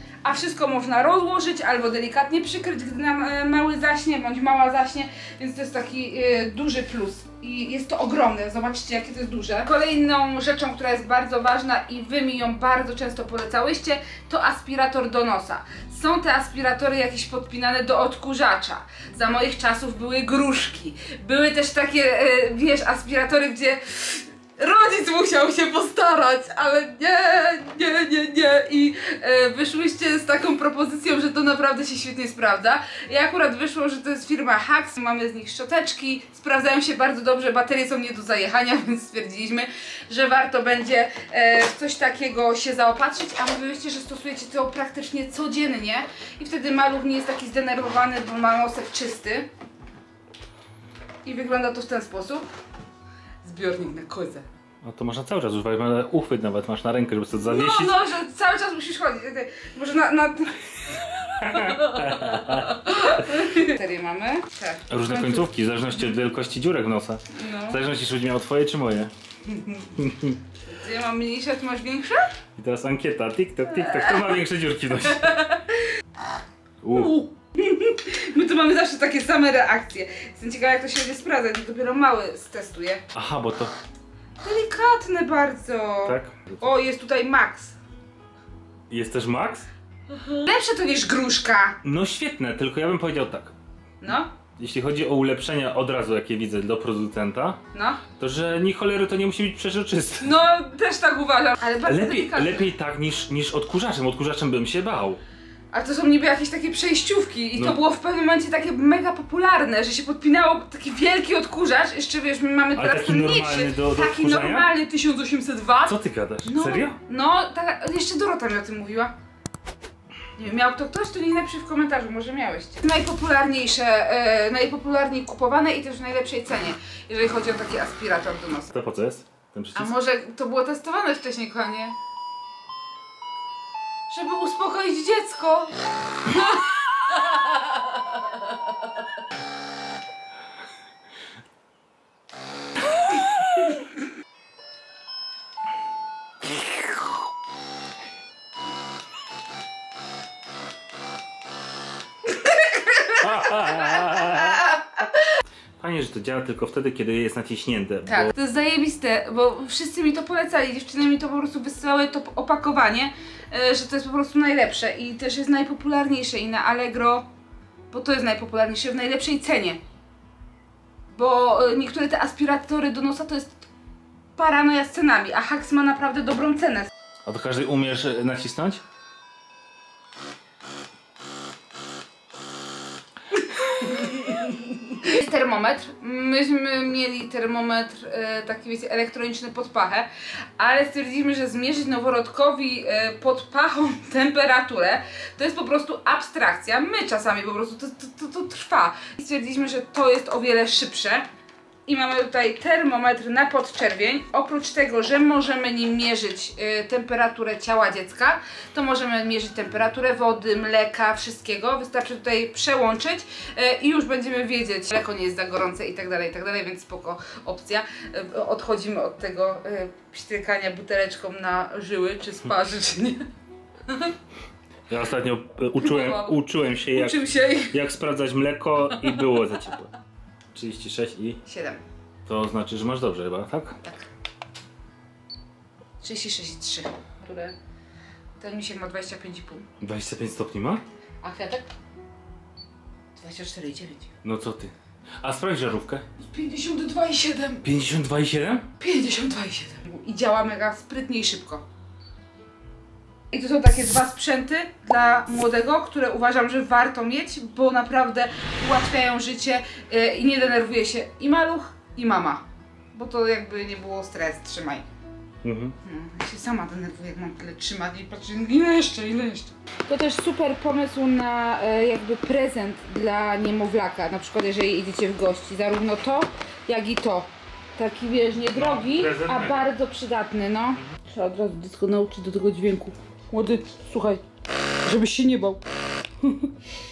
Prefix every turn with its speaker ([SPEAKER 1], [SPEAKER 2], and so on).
[SPEAKER 1] A wszystko można rozłożyć albo delikatnie przykryć, gdy nam e, mały zaśnie bądź mała zaśnie, więc to jest taki e, duży plus. I jest to ogromne, zobaczcie jakie to jest duże. Kolejną rzeczą, która jest bardzo ważna i wy mi ją bardzo często polecałyście, to aspirator do nosa. Są te aspiratory jakieś podpinane do odkurzacza. Za moich czasów były gruszki. Były też takie, e, wiesz, aspiratory, gdzie rodzic musiał się postarać, ale nie, nie, nie, nie. I e, wyszłyście z taką propozycją, że to naprawdę się świetnie sprawdza. I akurat wyszło, że to jest firma Hax, mamy z nich szczoteczki, sprawdzają się bardzo dobrze, baterie są nie do zajechania, więc stwierdziliśmy, że warto będzie e, w coś takiego się zaopatrzyć, a mówiłyście, że stosujecie to praktycznie codziennie i wtedy maluch nie jest taki zdenerwowany, bo ma nosek czysty. I wygląda to w ten sposób. Zbiornik na kozę.
[SPEAKER 2] No to można cały czas używać, ale uchwyt nawet masz na rękę, żeby sobie
[SPEAKER 1] No,
[SPEAKER 2] zawiesić.
[SPEAKER 1] no, że cały czas musisz chodzić. Może na... na... Serię mamy? Tak.
[SPEAKER 2] Różne końcówki, w zależności od wielkości dziurek w nosa. W
[SPEAKER 1] No.
[SPEAKER 2] zależności, czy będzie miał twoje, czy moje.
[SPEAKER 1] Ja mam mniejsze, ty masz większe?
[SPEAKER 2] I teraz ankieta, TikTok, TikTok, kto ma większe dziurki w nosie? U.
[SPEAKER 1] My tu mamy zawsze takie same reakcje. Jestem ciekawa jak to się będzie sprawdzać, dopiero mały stestuje.
[SPEAKER 2] Aha, bo to...
[SPEAKER 1] Delikatne bardzo.
[SPEAKER 2] Tak?
[SPEAKER 1] O, jest tutaj Max.
[SPEAKER 2] Jest też Max?
[SPEAKER 1] Lepsze to niż gruszka.
[SPEAKER 2] No świetne, tylko ja bym powiedział tak.
[SPEAKER 1] No,
[SPEAKER 2] Jeśli chodzi o ulepszenia od razu, jakie widzę do producenta,
[SPEAKER 1] no.
[SPEAKER 2] to że ni cholery to nie musi być przeżyczysty.
[SPEAKER 1] No, też tak uważam. Ale bardzo
[SPEAKER 2] Lepiej,
[SPEAKER 1] delikatne.
[SPEAKER 2] lepiej tak niż, niż odkurzaczem. Odkurzaczem bym się bał.
[SPEAKER 1] A to są niby jakieś takie przejściówki i
[SPEAKER 2] No.
[SPEAKER 1] to było w pewnym momencie takie mega popularne, że się podpinało taki wielki odkurzacz, jeszcze wiesz, my mamy
[SPEAKER 2] Ale
[SPEAKER 1] teraz
[SPEAKER 2] taki
[SPEAKER 1] ten
[SPEAKER 2] normalny do- do
[SPEAKER 1] taki
[SPEAKER 2] odkurzania?
[SPEAKER 1] normalny 1800 W.
[SPEAKER 2] Co ty gadasz?
[SPEAKER 1] No,
[SPEAKER 2] Serio?
[SPEAKER 1] No, tak, jeszcze Dorota mi o tym mówiła. Nie wiem, miał to ktoś, to niech napisze w komentarzu, może miałeś. Najpopularniejsze, e, najpopularniej kupowane i też w najlepszej cenie, jeżeli chodzi o taki aspirator do nosa.
[SPEAKER 2] To po co jest
[SPEAKER 1] A może to było testowane wcześniej, kochanie? Żeby uspokoić dziecko.
[SPEAKER 2] to działa tylko wtedy, kiedy jest naciśnięte.
[SPEAKER 1] Tak, to jest zajebiste, bo wszyscy mi to polecali, dziewczyny mi to po prostu wysyłały to opakowanie, e, że to jest po prostu najlepsze i też jest najpopularniejsze i na Allegro, bo to jest najpopularniejsze w najlepszej cenie. Bo e, niektóre te aspiratory do nosa to jest paranoja z cenami, a Hax ma naprawdę dobrą cenę.
[SPEAKER 2] A to każdy umiesz e, nacisnąć?
[SPEAKER 1] Termometr. Myśmy mieli termometr e, taki, wiecie, elektroniczny pod pachę, ale stwierdziliśmy, że zmierzyć noworodkowi e, pod pachą temperaturę to jest po prostu abstrakcja. My czasami po prostu to, to, to, to trwa. I stwierdziliśmy, że to jest o wiele szybsze. I mamy tutaj termometr na podczerwień. Oprócz tego, że możemy nim mierzyć y, temperaturę ciała dziecka, to możemy mierzyć temperaturę wody, mleka, wszystkiego. Wystarczy tutaj przełączyć y, i już będziemy wiedzieć, mleko nie jest za gorące i tak dalej, i tak dalej, więc spoko opcja. Y, odchodzimy od tego y, pstrykania buteleczką na żyły, czy sparzy, czy nie.
[SPEAKER 2] Ja ostatnio e, uczyłem, uczyłem się jak,
[SPEAKER 1] Uczył się
[SPEAKER 2] jak sprawdzać mleko i było za ciepłe. 36 i
[SPEAKER 1] 7,
[SPEAKER 2] to znaczy, że masz dobrze chyba, tak?
[SPEAKER 1] tak. 36 i 3, które... Ten mi się ma 25,5.
[SPEAKER 2] 25 stopni ma?
[SPEAKER 1] A kwiatek? 24,9.
[SPEAKER 2] No co ty? A sprawdź żarówkę.
[SPEAKER 1] 52,7.
[SPEAKER 2] 52,7?
[SPEAKER 1] 52,7. I działa mega sprytnie i szybko. I to są takie dwa sprzęty dla młodego, które uważam, że warto mieć, bo naprawdę ułatwiają życie yy, i nie denerwuje się i maluch, i mama. Bo to jakby nie było stres, trzymaj.
[SPEAKER 2] Mhm.
[SPEAKER 1] No, ja się sama denerwuję, jak mam tyle trzymać i patrzę, ile jeszcze, ile jeszcze. To też super pomysł na e, jakby prezent dla niemowlaka, na przykład jeżeli idziecie w gości, zarówno to, jak i to. Taki wiesz, niedrogi,
[SPEAKER 2] No,
[SPEAKER 1] a bardzo przydatny, no. Trzeba od razu dziecko nauczyć do tego dźwięku. Młody, słuchaj, żebyś się nie bał.